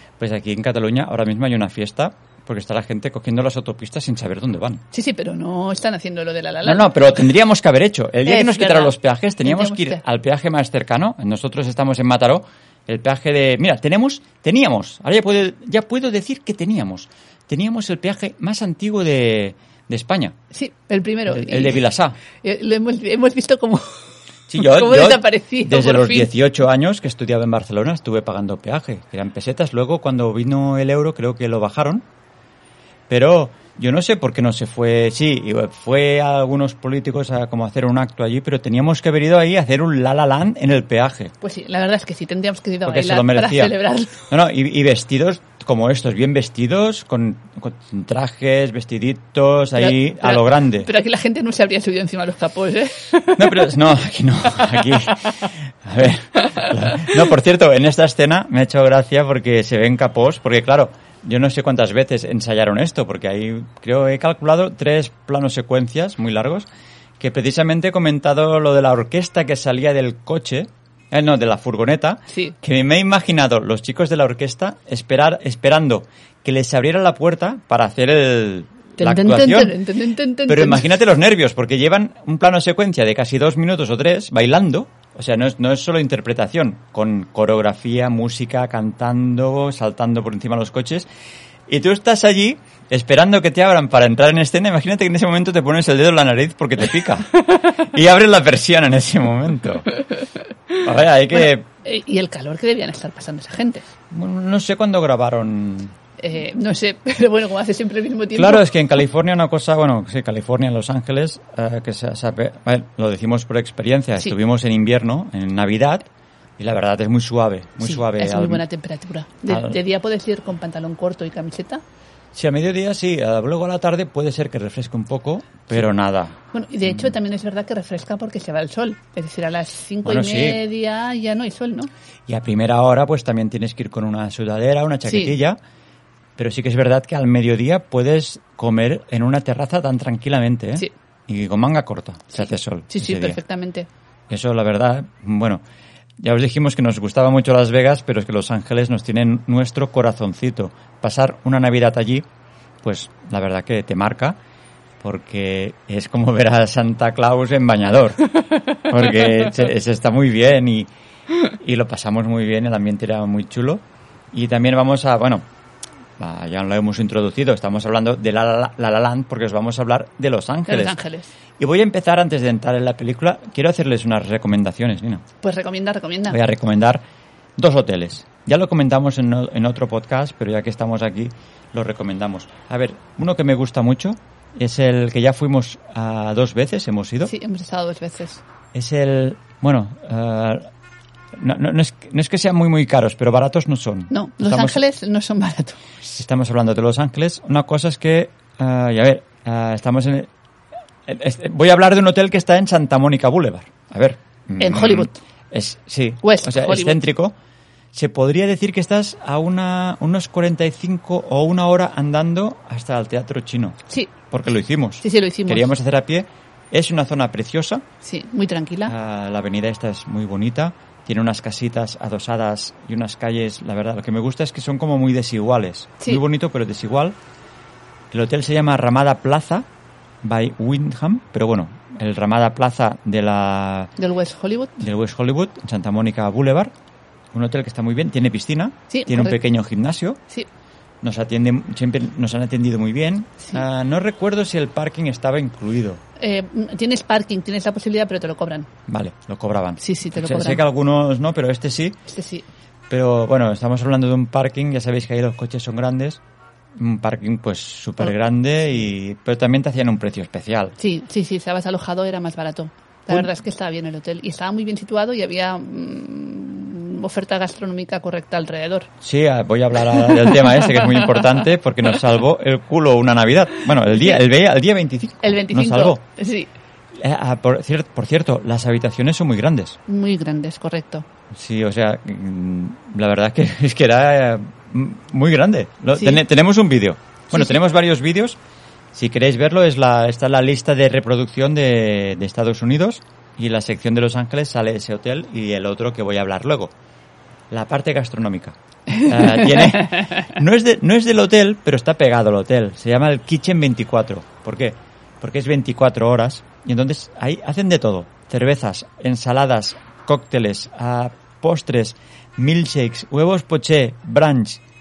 Pues aquí en Cataluña ahora mismo hay una fiesta porque está la gente cogiendo las autopistas sin saber dónde van. Sí, sí, pero no están haciendo lo de la la No, la. no, pero lo tendríamos que haber hecho. El día Es que nos quitaron verdad. los peajes, teníamos que ir Tendríamos que- al peaje más cercano. Nosotros estamos en Mataró. El peaje de. Mira, tenemos. Teníamos. Ahora ya puedo, ya puedo decir que teníamos. Teníamos el peaje más antiguo de, de España. Sí, el primero. El, el de Vilassar. Eh, Lo hemos, hemos visto como. Sí, yo, ¿Cómo yo desapareció, desde por los fin? 18 años que estudiaba en Barcelona estuve pagando peaje, que eran pesetas. Luego cuando vino el euro creo que lo bajaron, pero yo no sé por qué no se fue. Sí, y fue a algunos políticos a como hacer un acto allí, pero teníamos que haber ido ahí a hacer un la la land en el peaje. Pues sí, la verdad es que sí, tendríamos que ir a Porque se bailar lo para merecía. celebrarlo. No, no, y, y vestidos como estos, bien vestidos, con, con trajes, vestiditos, ahí Pero- a pero- lo grande. Pero aquí la gente no se habría subido encima de los capós, ¿eh? No, pero no, aquí no, aquí. A ver. No, por cierto, en esta escena me ha hecho gracia porque se ven capós, porque claro, yo no sé cuántas veces ensayaron esto, porque ahí creo he calculado tres planos secuencias muy largos que precisamente he comentado lo de la orquesta que salía del coche, eh, no, de la furgoneta, Sí. que me he imaginado los chicos de la orquesta esperar esperando que les abrieran la puerta para hacer el la Ten, ten, ten, actuación. ten, ten, ten, ten, ten, Pero ten. imagínate los nervios, porque llevan un plano secuencia de casi dos minutos o tres bailando. O sea, no es, no es solo interpretación, con coreografía, música, cantando, saltando por encima de los coches. Y tú estás allí esperando que te abran para entrar en escena. Imagínate que en ese momento te pones el dedo en la nariz porque te pica. y abres la persiana en ese momento. A ver, hay que... Eh, Y el calor que debían estar pasando esa gente. No sé cuándo grabaron Eh, no sé, pero bueno, como hace siempre el mismo tiempo. Claro, es que en California una cosa, bueno, sí, California, en Los Ángeles, eh, que se sabe, bueno, lo decimos por experiencia, Sí. estuvimos en invierno, en Navidad, y la verdad es muy suave, muy Sí, suave. Es muy al- buena temperatura. De, al- de día puedes ir con pantalón corto y camiseta. Sí, a mediodía sí, eh, luego a la tarde puede ser que refresque un poco, pero nada. Bueno, y de Mm. hecho también es verdad que refresca porque se va el sol. Es decir, a las cinco Bueno, y sí. media ya no hay sol, ¿no? Y a primera hora pues también tienes que ir con una sudadera, una chaquetilla, pero sí que es verdad que al mediodía puedes comer en una terraza tan tranquilamente, ¿eh? Sí. Y con manga corta, se hace sol. Sí, sí, ese día. perfectamente. Eso, la verdad, bueno, ya os dijimos que nos gustaba mucho Las Vegas, pero es que Los Ángeles nos tienen nuestro corazoncito. Pasar una Navidad allí, pues la verdad que te marca, porque es como ver a Santa Claus en bañador, porque se, se está muy bien y, y lo pasamos muy bien, el ambiente era muy chulo. Y también vamos a, bueno, ah, ya lo hemos introducido, estamos hablando de La La, La La Land, porque os vamos a hablar de Los En Ángeles. Los Ángeles. Y voy a empezar antes de entrar en la película. Quiero hacerles unas recomendaciones, Nina. Pues recomienda, recomienda. Voy a recomendar dos hoteles. Ya lo comentamos en, o- en otro podcast, pero ya que estamos aquí, lo recomendamos. A ver, uno que me gusta mucho es el que ya fuimos a dos veces, hemos ido. Sí, hemos estado dos veces. Es el. Bueno. eh, no, no- no es, que- no es que sean muy muy caros, pero baratos no son. No, Los Estamos- Ángeles no son baratos. Estamos hablando de Los Ángeles. Una cosa es que, ah, y a ver, ah, estamos en... eh, este- voy a hablar de un hotel que está en Santa Mónica Boulevard. A ver. En mm, Hollywood. Es, sí. West o sea, Hollywood. excéntrico. Se podría decir que estás a una, unos 45 o una hora andando hasta el teatro chino. Sí, Porque lo hicimos. Sí, sí, lo hicimos. Queríamos hacer a pie. Es una zona preciosa. sí, muy tranquila. Ah, la avenida esta es muy bonita. Tiene unas casitas adosadas y unas calles, la verdad, lo que me gusta es que son como muy desiguales. Sí. Muy bonito, pero desigual. El hotel se llama Ramada Plaza by Windham, pero bueno, el Ramada Plaza de la Del West Hollywood. del West Hollywood, en Santa Mónica Boulevard. Un hotel que está muy bien, tiene piscina, Sí, tiene un correcto. pequeño gimnasio, Sí, nos atienden, siempre nos han atendido muy bien. Sí. Ah, no recuerdo si el parking estaba incluido. Eh, tienes parking, tienes la posibilidad, pero te lo cobran. Vale, lo cobraban. Sí, sí, te lo Sé- cobran. Sé que algunos no, pero este sí. Este sí. Pero bueno, estamos hablando de un parking, ya sabéis que ahí los coches son grandes. Un parking pues súper grande, y, pero también te hacían un precio especial. Sí, sí, sí, estabas alojado, era más barato. Un- La verdad es que estaba bien el hotel y estaba muy bien situado y había mm, oferta gastronómica correcta alrededor. Sí, ah, voy a hablar ahora del tema este que es muy importante porque nos salvó el culo una Navidad. Bueno, el día, el, ve- el día 25. El 25. Nos salvó. Sí, Eh, ah, por, cier- por cierto, las habitaciones son muy grandes. muy grandes, correcto. Sí, o sea, mm, la verdad es que, es que era eh, m- muy grande. Lo- Sí. tene- tenemos un vídeo. Bueno, sí. tenemos varios vídeos. Si queréis verlo, es la, está la lista de reproducción de, de Estados Unidos y en la sección de Los Ángeles sale ese hotel y el otro que voy a hablar luego. La parte gastronómica. Ah, tiene- no, es de- no es del hotel, pero está pegado al hotel. Se llama el Kitchen 24. ¿Por qué? Porque es 24 horas y entonces ahí hacen de todo. Cervezas, ensaladas, cócteles, ah, postres, milkshakes, huevos poché, brunch,